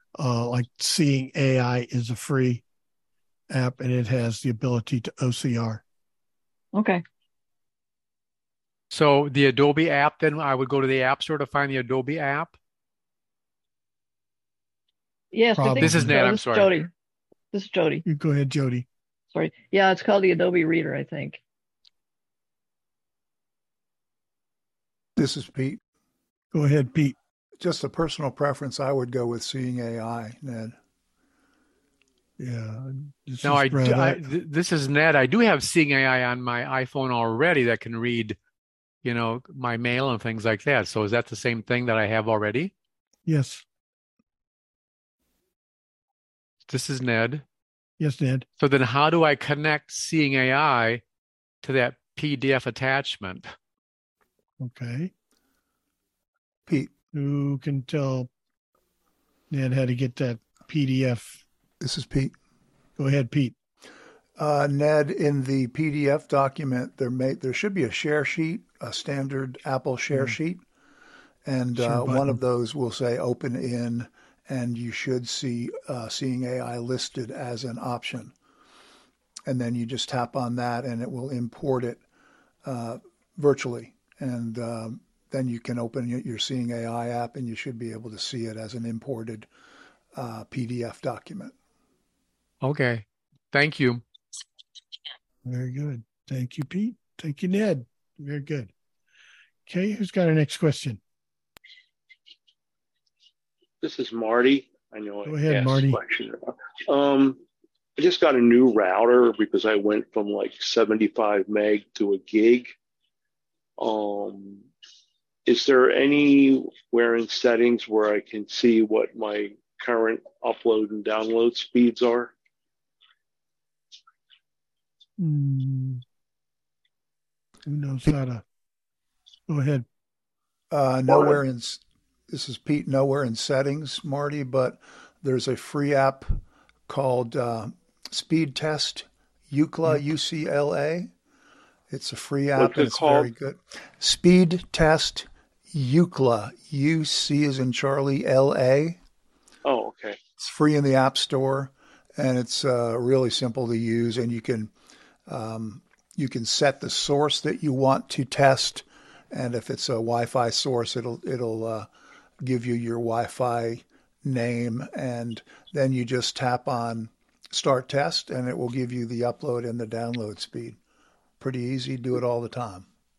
uh, like Seeing AI is a free app and it has the ability to OCR. Okay. So the Adobe app, then I would go to the App Store to find the Adobe app. Yes, I think This is so. Ned. I'm sorry. Jody. This is Jody. You go ahead, Jody. Sorry. Yeah, it's called the Adobe Reader, I think. This is Pete. Go ahead, Pete. Just a personal preference. I would go with Seeing AI, Ned. Yeah. This No, I, Brad. I I- th- this is Ned. I do have Seeing AI on my iPhone already that can read, you know, my mail and things like that. So is that the same thing that I have already? yes. This is Ned. Yes, Ned. So then how do I connect Seeing AI to that PDF attachment? Okay. Pete. Who can tell Ned how to get that PDF? This is Pete. Go ahead, Pete. Uh, Ned, in the PDF document, there may there should be a share sheet, a standard Apple share Mm. sheet, and Share uh, one of those will say "Open in," and you should see uh, Seeing AI listed as an option. And then you just tap on that, and it will import it uh, virtually, and um, then you can open your, your Seeing AI app, and you should be able to see it as an imported uh, PDF document. Okay. Thank you. Very good. Thank you, Pete. Thank you, Ned. Very good. Okay, who's got our next question? This is Marty. I know Go I ahead, asked Marty. question. Um, I just got a new router because I went from like 75 meg to a gig. Um, is there anywhere in settings where I can see what my current upload and download speeds are? Hmm. Who knows how to? Go ahead. Uh, nowhere in this is Pete. Nowhere in settings, Marty, but there's a free app called uh, Speed Test UCLA UCLA. It's a free app What's it and it's very called? good. Speed Test UCLA UC is in Charlie LA. Oh, okay. It's free in the App Store, and it's uh, really simple to use. And you can um, you can set the source that you want to test, and if it's a Wi-Fi source, it'll it'll uh, give you your Wi-Fi name, and then you just tap on Start Test, and it will give you the upload and the download speed. Pretty easy. Do it all the time.